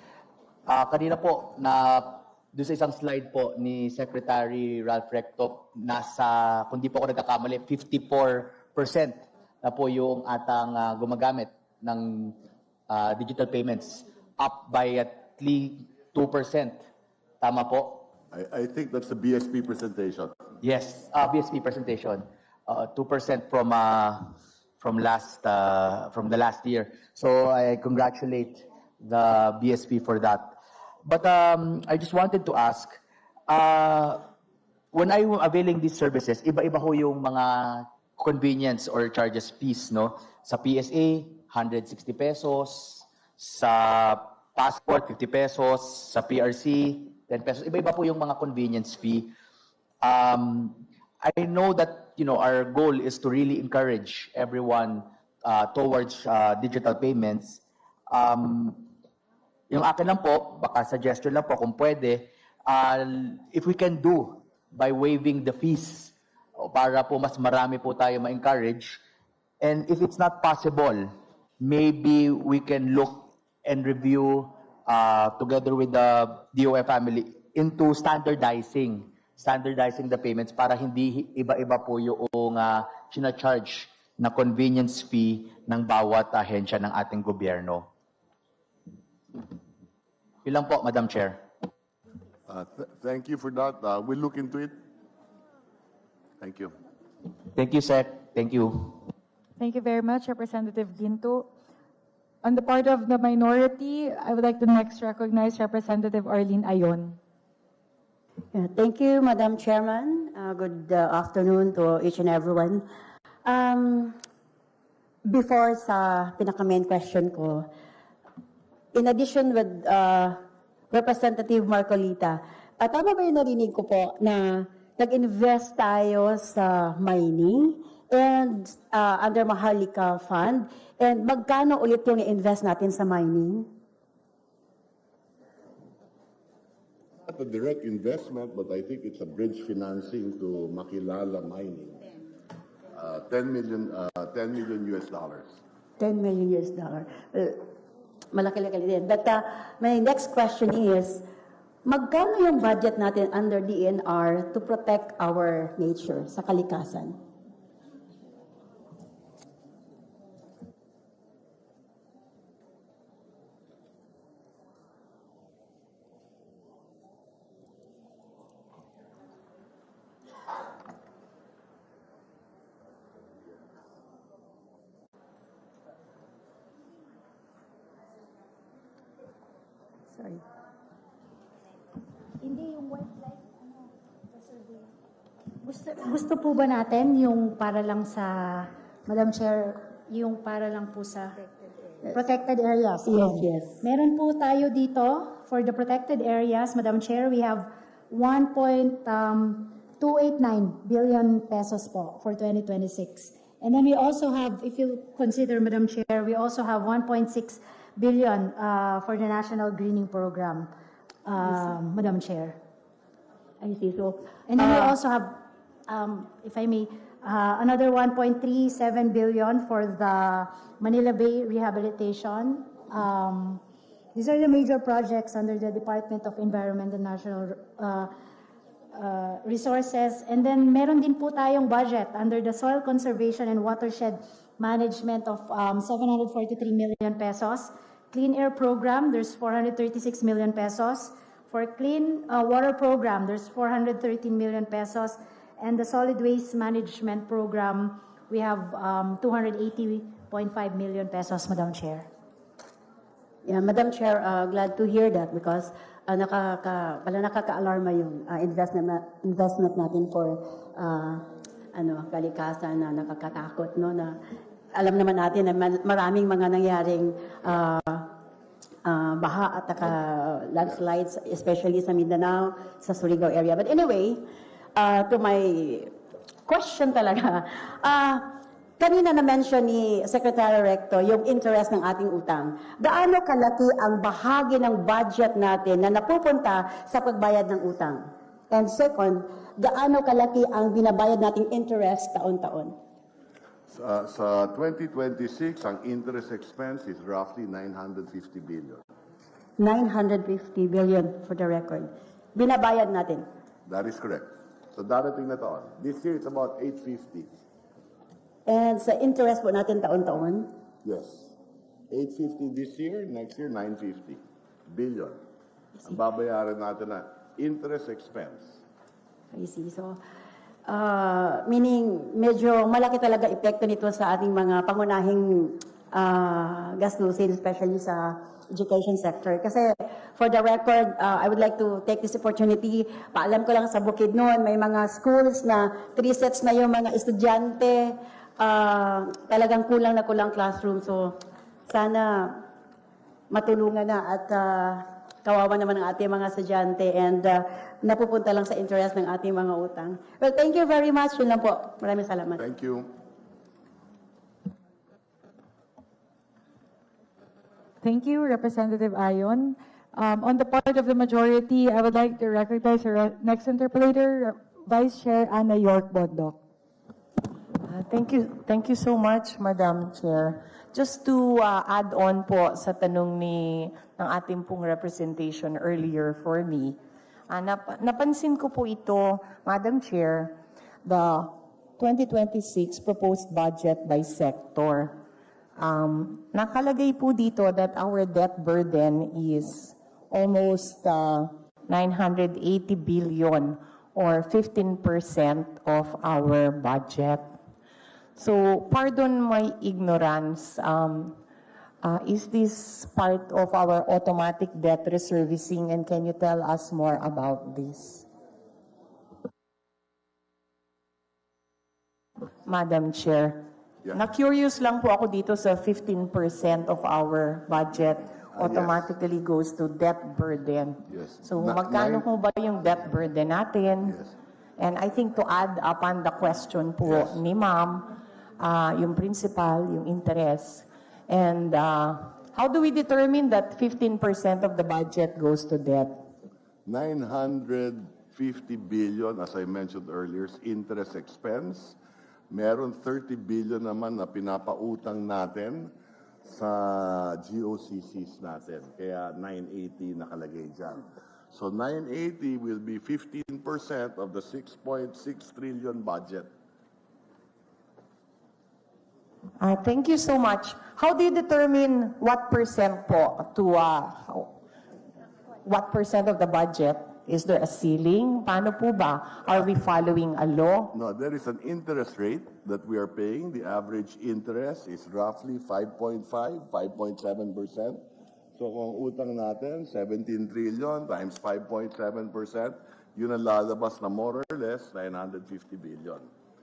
Ah, kanina po na doon sa isang slide po ni Secretary Ralph Recto nasa kung di po ako nagkakamali 54% na po yung atang ah, gumagamit ng ah, digital payments up by at least 2%. Tama po? I, I think that's the BSP presentation. Yes, uh, BSP presentation, uh, 2% from uh, from last uh, from the last year. So I congratulate the BSP for that. But um, I just wanted to ask, uh, when I am availing these services, iba-iba ho yung mga convenience or charges fees, no? Sa PSA, 160 pesos. Sa passport, 50 pesos. Sa PRC, 10 pesos. Iba-iba po yung mga convenience fee. Um, I know that, you know, our goal is to really encourage everyone uh, towards uh, digital payments. Um, yung akin lang po, baka suggestion lang po kung pwede, uh, if we can do by waiving the fees para po mas marami po tayo ma-encourage. And if it's not possible, maybe we can look and review uh, together with the DOF family into standardizing standardizing the payments para hindi iba-iba po yung uh, charge na convenience fee ng bawat ahensya ng ating gobyerno. Yun lang po, Madam Chair. Uh, th- thank you for that. Uh, we'll look into it. Thank you. Thank you, Sec. Thank you. Thank you very much, Representative Ginto. On the part of the minority, I would like to next recognize Representative Arlene Ayon. Yeah, Thank you, Madam Chairman. Uh, Good uh, afternoon to each and everyone. Um, Before sa pinaka-main question ko, in addition with uh, Representative Marcolita, uh, tama ba yung narinig ko po na nag-invest tayo sa mining and uh, under Maharlika Fund and magkano ulit yung i-invest natin sa mining? Not a direct investment, but I think it's a bridge financing to Makilala Mining. Uh, 10 million, uh, 10 million US dollars. 10 million US dollar. Well, malaki-laki din. But uh, my next question is, magkano yung budget natin under DNR to protect our nature sa kalikasan? Gusto, gusto po ba natin yung para lang sa, Madam Chair, yung para lang po sa protected areas? Yes, yes. Meron po tayo dito for the protected areas, Madam Chair, we have 1.2 289 billion pesos po for 2026. And then we also have, if you consider, Madam Chair, we also have 1.6 billion uh, for the National Greening Program, uh, Madam Chair. I see. So, And then we uh, also have, um, if I may, uh, another 1.37 billion for the Manila Bay rehabilitation. Um, These are the major projects under the Department of Environment and National uh, uh, Resources. And then meron din po tayong budget under the Soil Conservation and Watershed Management of um, 743 million pesos. Clean Air Program, there's 436 million pesos. For Clean uh, Water Program, there's 413 million pesos. And the Solid Waste Management Program, we have um, 280.5 million pesos, Madam Chair. Yeah, Madam Chair, uh, glad to hear that because uh, nakaka, pala nakaka-alarma yung uh, investment, investment natin for uh, ano, kalikasan na nakakatakot, no, na alam naman natin na maraming mga nangyaring uh, uh, baha at saka landslides, especially sa Mindanao, sa Surigao area. But anyway, uh, to my question talaga, uh, kanina na-mention ni Secretary Recto yung interest ng ating utang. Gaano kalaki ang bahagi ng budget natin na napupunta sa pagbayad ng utang? And second, gaano kalaki ang binabayad nating interest taon-taon? Sa, sa 2026, ang interest expense is roughly 950 billion. 950 billion for the record. Binabayad natin. That is correct. So darating na taon. This year, it's about 850. And sa interest po natin taon-taon, Yes. 850 this year, next year, 950 billion. Ang babayaran natin na interest expense. I see. So, uh, meaning medyo malaki talaga epekto nito sa ating mga pangunahing uh, gastusin, especially sa education sector. Kasi for the record, uh, I would like to take this opportunity. Paalam ko lang sa Bukidnon, may mga schools na three sets na yung mga estudyante. Uh, talagang kulang na kulang classroom. So, sana matulungan na at uh, kawawa naman ang ating mga estudyante and uh, napupunta lang sa interest ng ating mga utang. Well, thank you very much. Yun lang po. Maraming salamat. Thank you. Thank you, Representative Ayon. Um, on the part of the majority, I would like to recognize our next interpolator, Vice Chair Ana York Bodok. Uh, Thank you, thank you so much, Madam Chair. Just to uh, add on po sa tanong ni ng ating pong representation earlier for me, uh, nap- napansin ko po ito, Madam Chair, the 2026 proposed budget by sector. Um, nakalagay po dito that our debt burden is almost uh, 980 billion or 15% of our budget. So, pardon my ignorance. Um, uh, is this part of our automatic debt reservicing, and can you tell us more about this? Madam Chair, Yeah. na-curious lang po ako dito sa 15% of our budget Ah, yes. automatically goes to debt burden. Yes. So, Na- magkano nine- po ba yung debt burden natin? Yes. And I think to add upon the question po Yes. ni ma'am, uh, yung principal, yung interest, and uh, how do we determine that 15% of the budget goes to debt? 950 billion, as I mentioned earlier, is interest expense. Meron 30 billion naman na pinapautang natin sa GOCCs natin. Kaya 980 nakalagay dyan. So 980 will be 15% of the 6.6 trillion budget. Uh, thank you so much. How do you determine what percent po to, uh, what percent of the budget? Is there a ceiling? Paano po ba? Are we following a law? No, there is an interest rate that we are paying. The average interest is roughly 5.5, 5.7%. So kung utang natin, 17 trillion times 5.7%, yun ang lalabas na more or less 950 billion.